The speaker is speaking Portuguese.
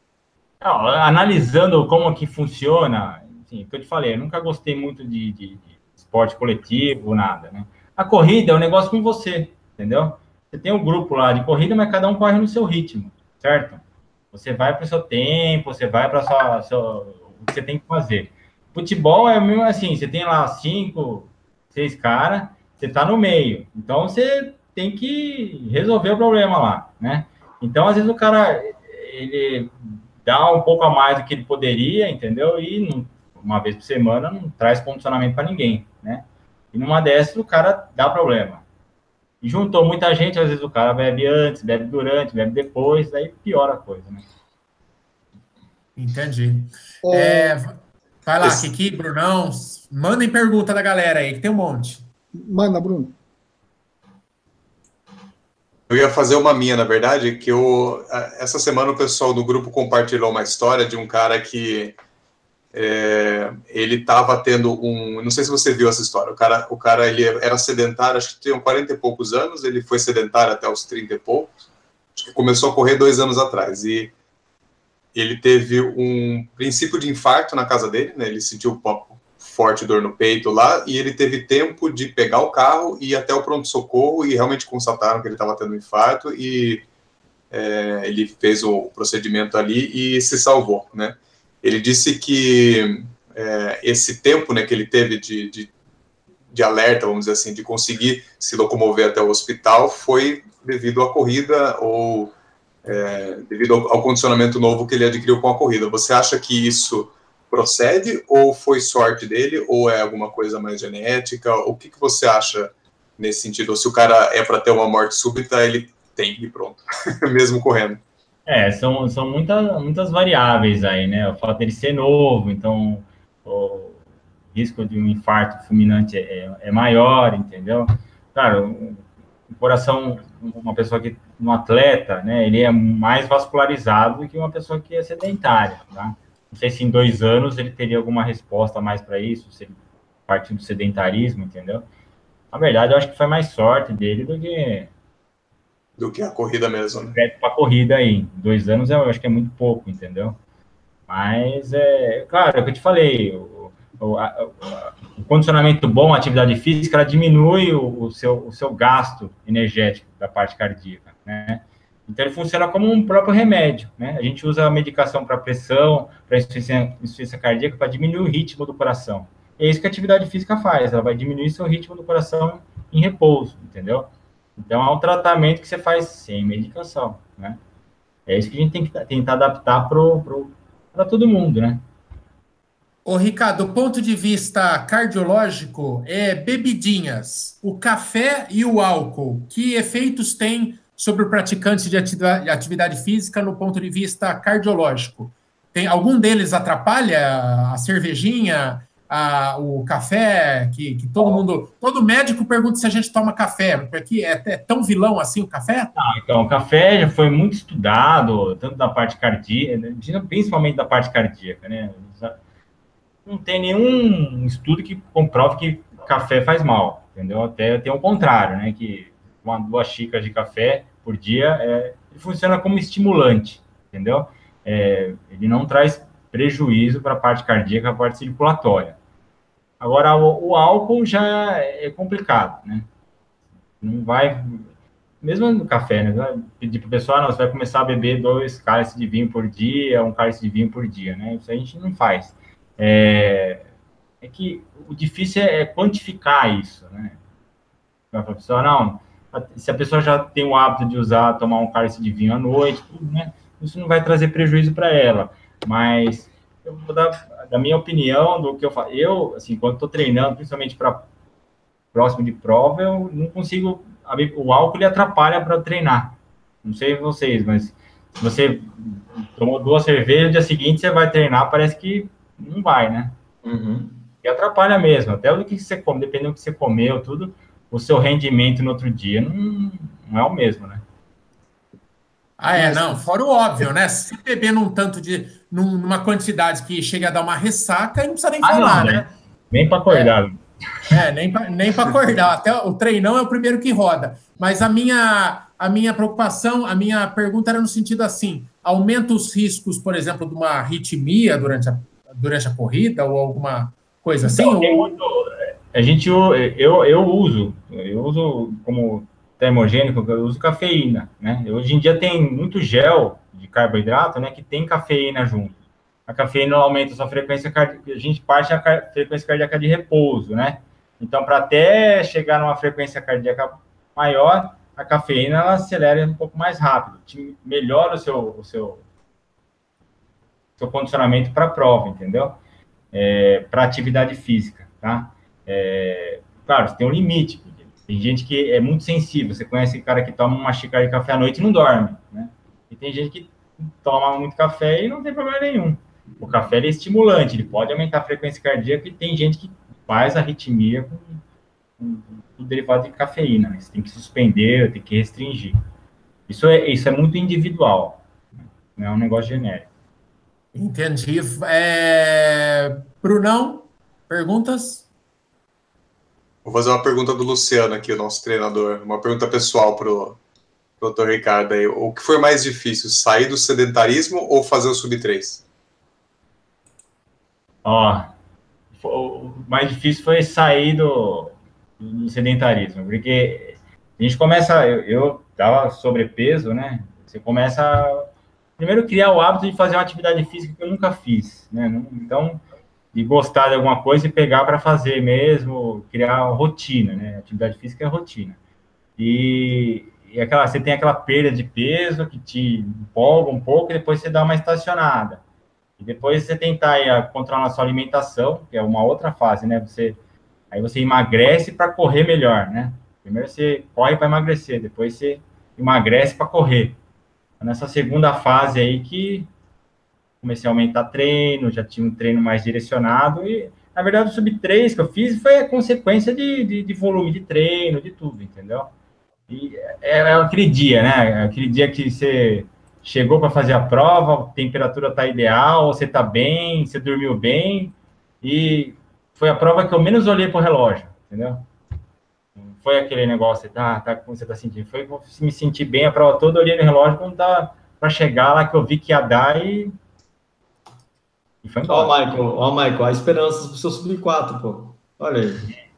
Não, analisando como que funciona, assim, que eu te falei, eu nunca gostei muito de, de, de esporte coletivo, nada, né? A corrida é um negócio com você, entendeu? Você tem um grupo lá de corrida, mas cada um corre no seu ritmo, certo? Você vai para o seu tempo, você vai para o que você tem que fazer. Futebol é mesmo assim, você tem lá cinco, seis caras, você tá no meio. Então você tem que resolver o problema lá, né? Então, às vezes o cara ele dá um pouco a mais do que ele poderia, entendeu? E não, uma vez por semana não traz condicionamento para ninguém, né? E numa dessas o cara dá problema. E juntou muita gente, às vezes o cara bebe antes, bebe durante, bebe depois, aí piora a coisa, né? Entendi. É, vai lá, Esse... Kiki, Brunão, mandem pergunta da galera aí, que tem um monte. Manda, Bruno. Eu ia fazer uma minha, na verdade, que eu, essa semana o pessoal do grupo compartilhou uma história de um cara que é, ele estava tendo um, não sei se você viu essa história, o cara, o cara ele era sedentário, acho que tinha 40 e poucos anos, ele foi sedentário até os 30 e poucos, começou a correr dois anos atrás, e ele teve um princípio de infarto na casa dele, né, ele sentiu forte dor no peito lá, e ele teve tempo de pegar o carro e ir até o pronto-socorro, e realmente constataram que ele estava tendo um infarto, e é, ele fez o procedimento ali e se salvou, né, ele disse que é, esse tempo né, que ele teve de, de, de, alerta, vamos dizer assim, de conseguir se locomover até o hospital foi devido à corrida ou é, devido ao, ao, condicionamento novo que ele adquiriu com a corrida. Você acha que isso procede ou foi sorte dele ou é alguma coisa mais genética? O que, que você acha nesse sentido? Ou se o cara é para ter uma morte súbita, ele tem e pronto, mesmo correndo. É, são, são muita, muitas variáveis aí, né? O fato dele ser novo, então o risco de um infarto fulminante é, é maior, entendeu? Claro, o coração, uma pessoa que, um atleta, né, ele é mais vascularizado do que uma pessoa que é sedentária, tá? Não sei se em dois anos ele teria alguma resposta mais para isso, se ele partir do sedentarismo, entendeu? Na verdade, eu acho que foi mais sorte dele do que do que a corrida mesmo. Né? Para a corrida aí, dois anos eu acho que é muito pouco, entendeu? Mas é claro, é o que eu te falei, o, o, a, o condicionamento bom, a atividade física, ela diminui o, o, seu, o seu gasto energético da parte cardíaca, né? Então ele funciona como um próprio remédio, né? A gente usa a medicação para pressão, para insuficiência, insuficiência cardíaca, para diminuir o ritmo do coração. é isso que a atividade física faz, ela vai diminuir seu ritmo do coração em repouso, entendeu? Então, é um tratamento que você faz sem medicação, né? É isso que a gente tem que tentar adaptar para todo mundo, né? Ô, Ricardo, do ponto de vista cardiológico, é bebidinhas, o café e o álcool, que efeitos tem sobre o praticante de atividade física no ponto de vista cardiológico? Tem algum deles atrapalha a cervejinha, a, o café, que, que todo mundo, todo médico pergunta se a gente toma café, porque é, é tão vilão assim o café? Ah, então, o café já foi muito estudado, tanto da parte cardíaca, né, principalmente da parte cardíaca, né? Não tem nenhum estudo que comprove que café faz mal, entendeu? Até tem o contrário, né? Que uma, duas xícaras de café por dia é, funciona como estimulante, entendeu? É, ele não traz prejuízo para a parte cardíaca, a parte circulatória. Agora, o, o, álcool já é complicado, né? Não vai, mesmo no café, né? Pedir para o pessoal, não, você vai começar a beber dois cálices de vinho por dia, um cálice de vinho por dia, né? Isso a gente não faz. É, é que o difícil é quantificar isso, né? Para a pessoa, não, se a pessoa já tem o hábito de usar, tomar um cálice de vinho à noite, tudo, né? Isso não vai trazer prejuízo para ela. Mas eu vou dar da minha opinião do que eu faço. Eu, assim, quando estou treinando, principalmente para próximo de prova, eu não consigo. O álcool ele atrapalha para treinar. Não sei vocês, mas se você tomou duas cervejas, no dia seguinte você vai treinar, parece que não vai, né? Uhum. E atrapalha mesmo. Até o que você come, dependendo do que você comeu, tudo, o seu rendimento no outro dia não, não é o mesmo, né? Ah, é, não, fora o óbvio, né? Se beber num tanto de. numa quantidade que chega a dar uma ressaca, não precisa nem ah, falar, não, né? Nem para acordar. É. É, nem para nem acordar. Até o treinão é o primeiro que roda. Mas a minha, a minha preocupação, a minha pergunta era no sentido assim: aumenta os riscos, por exemplo, de uma arritmia durante a, durante a corrida ou alguma coisa assim? Então, ou... muito, a gente, eu, eu uso, eu uso como termogênico, eu uso cafeína, né? Hoje em dia tem muito gel de carboidrato, né, que tem cafeína junto. A cafeína aumenta a sua frequência cardíaca, a gente parte a frequência cardíaca de repouso, né? Então, para até chegar numa frequência cardíaca maior, a cafeína ela acelera um pouco mais rápido, melhora o seu, o seu, seu condicionamento para a prova, entendeu? É, para atividade física, tá? É, claro, tem um limite. Tem gente que é muito sensível. Você conhece cara que toma uma xícara de café à noite e não dorme, né? E tem gente que toma muito café e não tem problema nenhum. O café é estimulante, ele pode aumentar a frequência cardíaca e tem gente que faz arritmia com, com derivado de cafeína. Né? Você tem que suspender, tem que restringir. Isso é, isso é muito individual, né? não é um negócio genérico. Entendi. É... Brunão, perguntas? Vou fazer uma pergunta do Luciano aqui, o nosso treinador. Uma pergunta pessoal para o doutor Ricardo aí. O que foi mais difícil, sair do sedentarismo ou fazer o sub-3? Ó, o mais difícil foi sair do, do sedentarismo, porque a gente começa, eu, eu tava sobrepeso, né? Você começa a, primeiro criar o hábito de fazer uma atividade física que eu nunca fiz, né? Então, de gostar de alguma coisa e pegar para fazer mesmo, criar rotina, né? Atividade física é rotina. E, e aquela, você tem aquela perda de peso que te empolga um pouco e depois você dá uma estacionada. E depois você tentar aí, controlar a sua alimentação, que é uma outra fase, né? Você, aí você emagrece para correr melhor, né? Primeiro você corre para emagrecer, depois você emagrece para correr. Nessa segunda fase aí que comecei a aumentar treino, já tinha um treino mais direcionado e, na verdade, o sub-3 que eu fiz foi a consequência de, de, de, volume de treino, de tudo, entendeu? E é, é aquele dia, né? Aquele dia que você chegou para fazer a prova, a temperatura tá ideal, você tá bem, você dormiu bem, e foi a prova que eu menos olhei para o relógio, entendeu? Foi aquele negócio, tá, tá, como você tá sentindo? Foi me sentir bem a prova toda, olhei no relógio quando tá para chegar lá que eu vi que ia dar e Ó, oh, Michael, ó, Michael, há esperanças pro seu sub-4, pô. Olha aí.